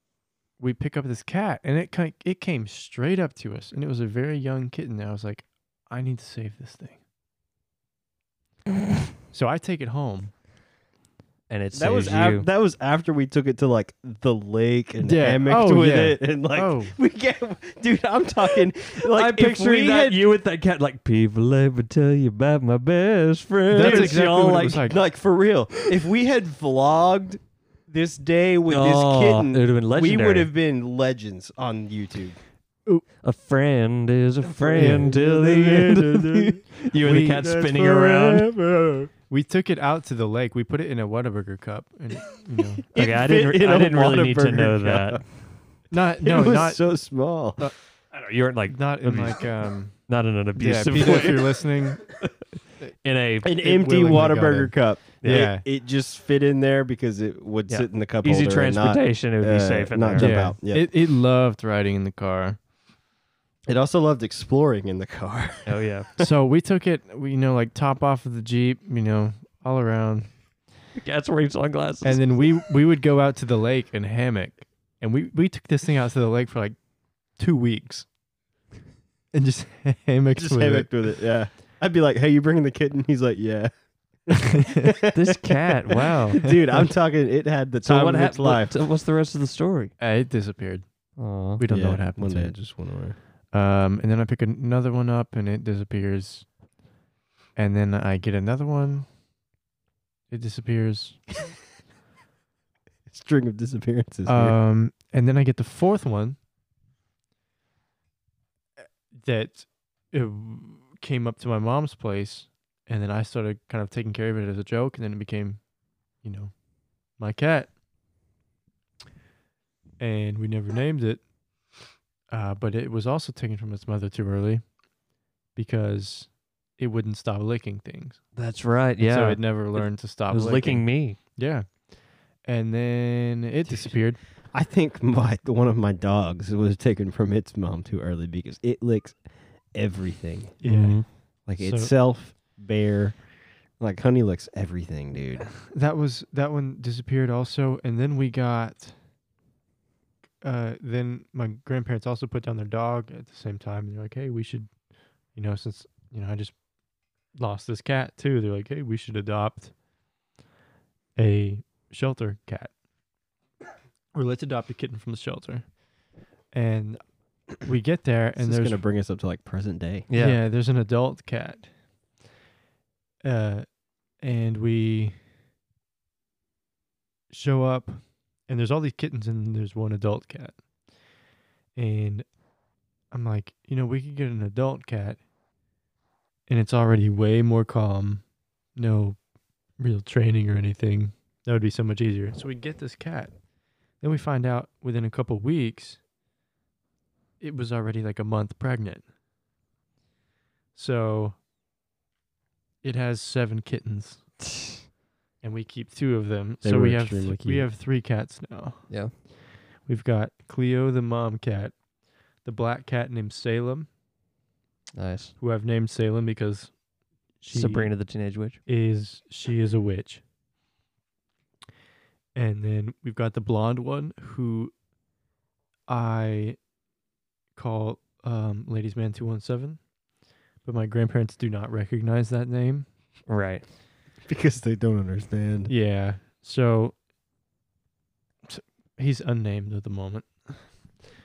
we pick up this cat and it ki- it came straight up to us and it was a very young kitten and i was like i need to save this thing so i take it home and it one. that was saves af- you. that was after we took it to like the lake and Yeah. hammocked Oh, with yeah. it and like oh we get dude. I'm talking like I'm if we picturing that had you with that cat, like people let me tell you about my best friend. that's It's exactly y'all what like, it was like like for real. If we had vlogged this day with Oh, it this kitten, would have been we legendary. would have been legends on YouTube. A friend is a friend till the end. Of the... You and the We- cat spinning around. we took it out to the lake we put it in a Whataburger cup and you know It Okay, I fit didn't. re- in I a didn't really need to Whataburger know cup. that. not No, no it was not so small. I don't, you weren't like not in abuse- like um not in an yeah, abusive Peter, if way. you're listening In a An It willingly empty got Whataburger in. cup. Yeah. It, it just fit in there because it would Yeah. sit in the cup easy holder and not- transportation, it would uh, be safe in there. not jump out. Yeah. It, it loved riding in the car. It also loved exploring in the car. Oh yeah, so we took it, we, you know, like top off of the Jeep, you know, all around. cats wearing sunglasses. And then we we would go out to the lake and hammock. And we, we took this thing out to the lake for like two weeks and just hammocks Just with hammocked with it. Yeah. I'd be like, "Hey, you bringing the kitten?" He's like, "Yeah." this cat, wow. Dude, I'm talking. It had the time of its hap- what- life. what's the rest of the story? it. Uh, it disappeared. Aw. We don't know Yeah, what happened One to day it it. just went away. Um, and then I pick another one up and it disappears. And then I get another one. It disappears. String of disappearances. here. Um, and then I get the fourth one uh, that it w- came up to my mom's place, and then I started kind of taking care of it as a joke, and then it became, you know, my cat, and we never named it. Uh, but it was also taken from its mother too early because it wouldn't stop licking things. That's right. Yeah. So it it, never learned to stop was licking me. Yeah. And then it disappeared. I think my one of my dogs was taken from its mom too early because it licks everything, Yeah. Mm-hmm. like So- itself, bear, like honey licks everything, dude. That was that one disappeared also, and then we got. Uh, then my grandparents also put down their dog at the same time, and they're like, "Hey, we should, you know, since you know I just lost this cat too, they're like, hey, we should adopt a shelter cat, or let's adopt a kitten from the shelter." And we get there, And and this is there's gonna bring us up to like present day. yeah. there's an adult cat. Uh, and we show up, and there's all these kittens, and there's one adult cat. And I'm like, you know, we could get an adult cat, and it's already way more calm, no real training or anything. That would be so much easier. So we get this cat. Then we find out within a couple weeks, it was already like a month pregnant. So it has seven kittens, and we keep two of them. They so were we have extremely we cute. have three cats now. Yeah. we've got Cleo the mom cat, the black cat named Salem, Nice. who I've named Salem because she Sabrina the Teenage Witch. is she is a witch. And then we've got the blonde one who I call um, Ladies Man 217, but my grandparents do not recognize that name. Right. because they don't understand. Yeah. So, s- he's unnamed at the moment.